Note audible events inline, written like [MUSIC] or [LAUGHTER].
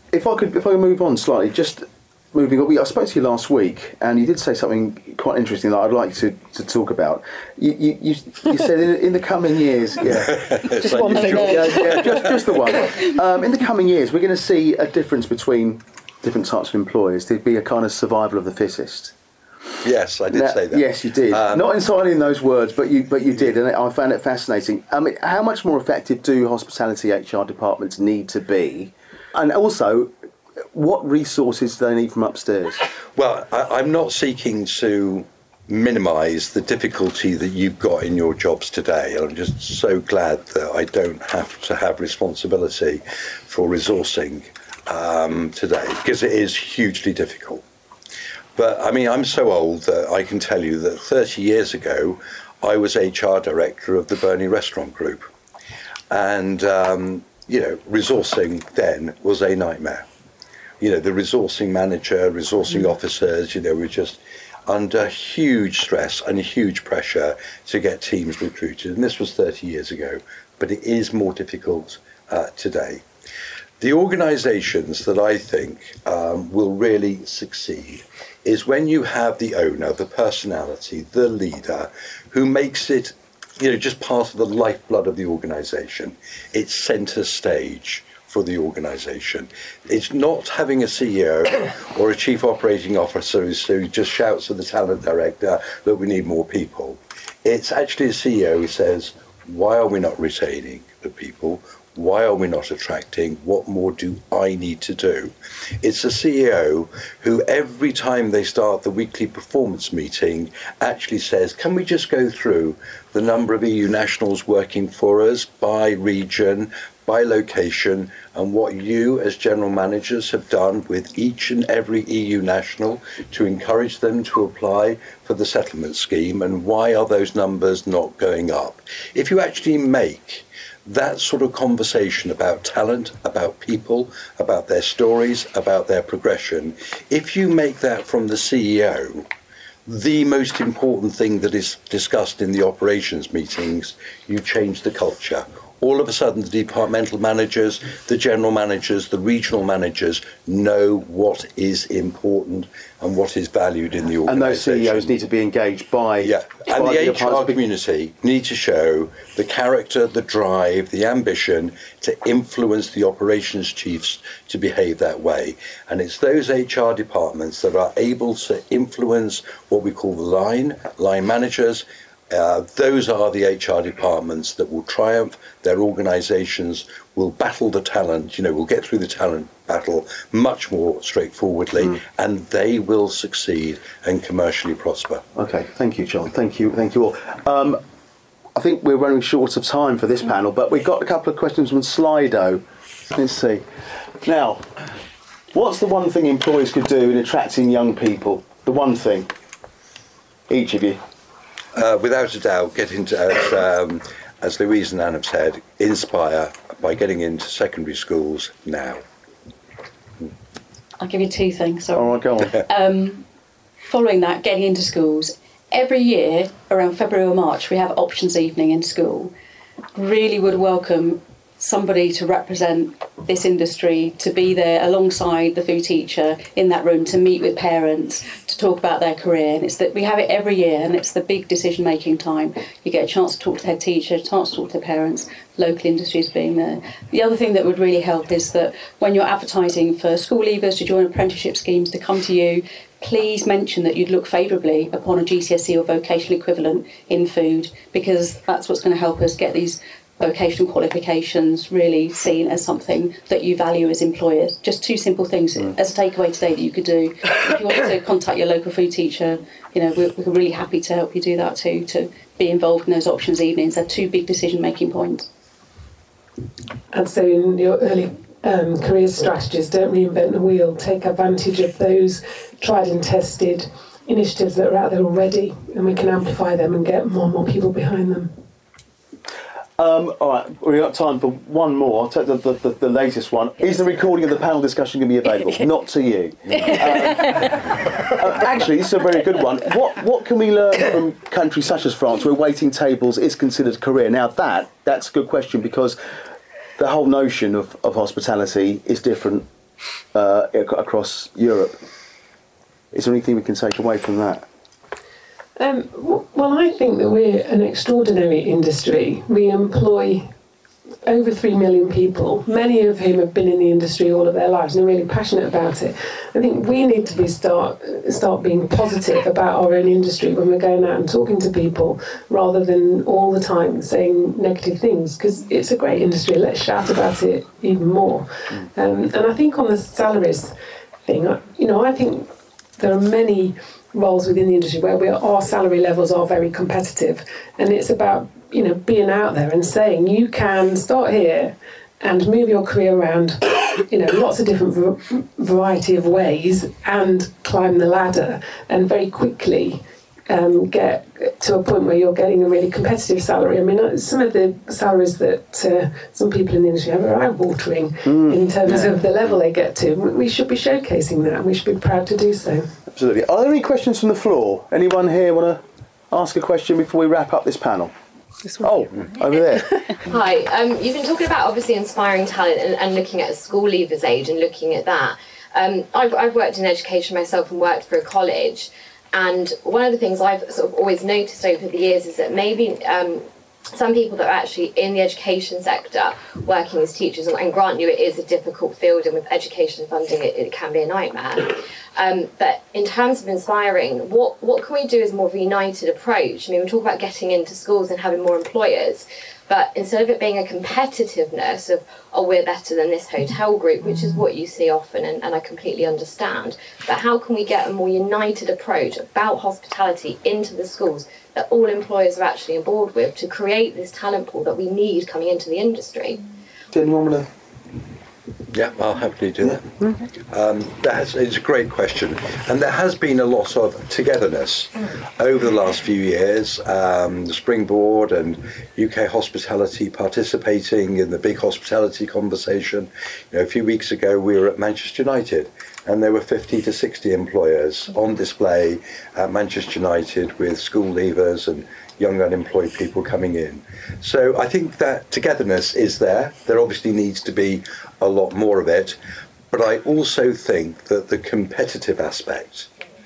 if I could, if I could move on slightly, just moving on. I spoke to you last week, and you did say something quite interesting that I'd like to, to talk about. You, you, you, you said in, in, the coming years, yeah, [LAUGHS] just one thing, yeah, yeah, just, just the one. Um, in the coming years, we're going to see a difference between different types of employers. There'd be a kind of survival of the fittest. Yes, I did now, say that. Yes, you did. Um, Not entirely in those words, but you but you did, and I found it fascinating. I mean, how much more effective do hospitality HR departments need to be? And also, what resources do they need from upstairs? Well, I, am not seeking to minimise the difficulty that you've got in your jobs today. I'm just so glad that I don't have to have responsibility for resourcing um, today because it is hugely difficult. But I mean, I'm so old that I can tell you that 30 years ago, I was HR director of the Berni Restaurant Group. And um, you know, resourcing then was a nightmare. You know, the resourcing manager, resourcing officers, you know, were just under huge stress and huge pressure to get teams recruited. And this was 30 years ago, but it is more difficult uh, today. The organisations that I think um, will really succeed is when you have the owner, the personality, the leader, who makes it, you know, just part of the lifeblood of the organisation. It's centre stage for the organisation. It's not having a CEO [COUGHS] or a chief operating officer who just shouts at the talent director that we need more people. It's actually a CEO who says, why are we not retaining the people? Why are we not attracting? What more do I need to do? It's a CEO who, every time they start the weekly performance meeting, actually says, Can we just go through the number of EU nationals working for us by region, by location, and what you, as general managers, have done with each and every EU national to encourage them to apply for the settlement scheme, and why are those numbers not going up? If you actually make that sort of conversation about talent, about people, about their stories, about their progression, if you make that from the CEO, the most important thing that is discussed in the operations meetings, you change the culture all of a sudden the departmental managers, the general managers, the regional managers know what is important and what is valued in the organisation. And those CEOs need to be engaged by yeah, by and the, the HR community need to show the character, the drive, the ambition to influence the operations chiefs to behave that way. And it's those HR departments that are able to influence what we call the line, line managers, uh, those are the HR departments that will triumph. Their organisations will battle the talent, you know, will get through the talent battle much more straightforwardly, mm. and they will succeed and commercially prosper. Okay, thank you, John. Thank you, thank you all. Um, I think we're running short of time for this panel, but we've got a couple of questions from Slido. Let's see. Now, what's the one thing employers could do in attracting young people? The one thing, each of you. Uh, without a doubt, get into, as, um, as Louise and Anne have said, inspire by getting into secondary schools now. I'll give you two things. Sorry. All right, go on. [LAUGHS] um, following that, getting into schools. Every year, around February or March, we have options evening in school. Really would welcome somebody to represent this industry, to be there alongside the food teacher in that room, to meet with parents, to talk about their career. And it's that we have it every year, and it's the big decision making time. You get a chance to talk to the head teacher, a chance to talk to their parents, local industries being there. The other thing that would really help is that when you're advertising for school leavers to join apprenticeship schemes to come to you, please mention that you'd look favourably upon a GCSE or vocational equivalent in food because that's what's going to help us get these vocational qualifications really seen as something that you value as employers. Just two simple things mm. as a takeaway today that you could do. if you want to [COUGHS] contact your local food teacher, you know, we're, we're really happy to help you do that too, to be involved in those options evenings. They're two big decision making points. And so in your early um, career strategies, don't reinvent the wheel, take advantage of those tried and tested initiatives that are out there already, and we can amplify them and get more and more people behind them. Um, all right, we've got time for one more. I'll take the, the, the, the, latest one. Is the recording of the panel discussion going to be available? [LAUGHS] Not to you. Um, uh, actually, this is a very good one. What what can we learn from countries such as France, where waiting tables is considered a career? Now that that's a good question because the whole notion of, of hospitality is different uh, across Europe. Is there anything we can take away from that? Um, well, I think that we're an extraordinary industry. We employ over three million people, many of whom have been in the industry all of their lives and are really passionate about it. I think we need to be start start being positive about our own industry when we're going out and talking to people, rather than all the time saying negative things. Because it's a great industry. Let's shout about it even more. Um, and I think on the salaries thing, you know, I think there are many roles within the industry where are, our salary levels are very competitive, and it's about you know being out there and saying you can start here and move your career around you know lots of different variety of ways and climb the ladder. And very quickly um, get to a point where you're getting a really competitive salary. I mean, uh, some of the salaries that uh, some people in the industry have are eye-watering mm. in terms of the level they get to. We should be showcasing that, and we should be proud to do so. Absolutely. Are there any questions from the floor? Anyone here want to ask a question before we wrap up this panel? Oh, over there. [LAUGHS] Hi. Um, you've been talking about obviously inspiring talent and, and looking at a school leavers age and looking at that. Um, I've, I've worked in education myself and worked for a college. And one of the things I've sort of always noticed over the years is that maybe um, some people that are actually in the education sector working as teachers, and grant you it is a difficult field, and with education funding it, it can be a nightmare. Um, but in terms of inspiring, what, what can we do as more of a united approach? I mean, we talk about getting into schools and having more employers, but instead of it being a competitiveness of, oh, we're better than this hotel group, which is what you see often, and, and I completely understand, but how can we get a more united approach about hospitality into the schools that all employers are actually on board with to create this talent pool that we need coming into the industry? Did anyone want to yeah, I'll happily do that. Um, that's, it's a great question. And there has been a lot of togetherness over the last few years. Um, the Springboard and UK Hospitality participating in the big hospitality conversation. You know, a few weeks ago, we were at Manchester United and there were 50 to 60 employers on display at Manchester United with school leavers and young unemployed people coming in. So I think that togetherness is there. There obviously needs to be a lot more of it. But I also think that the competitive aspect,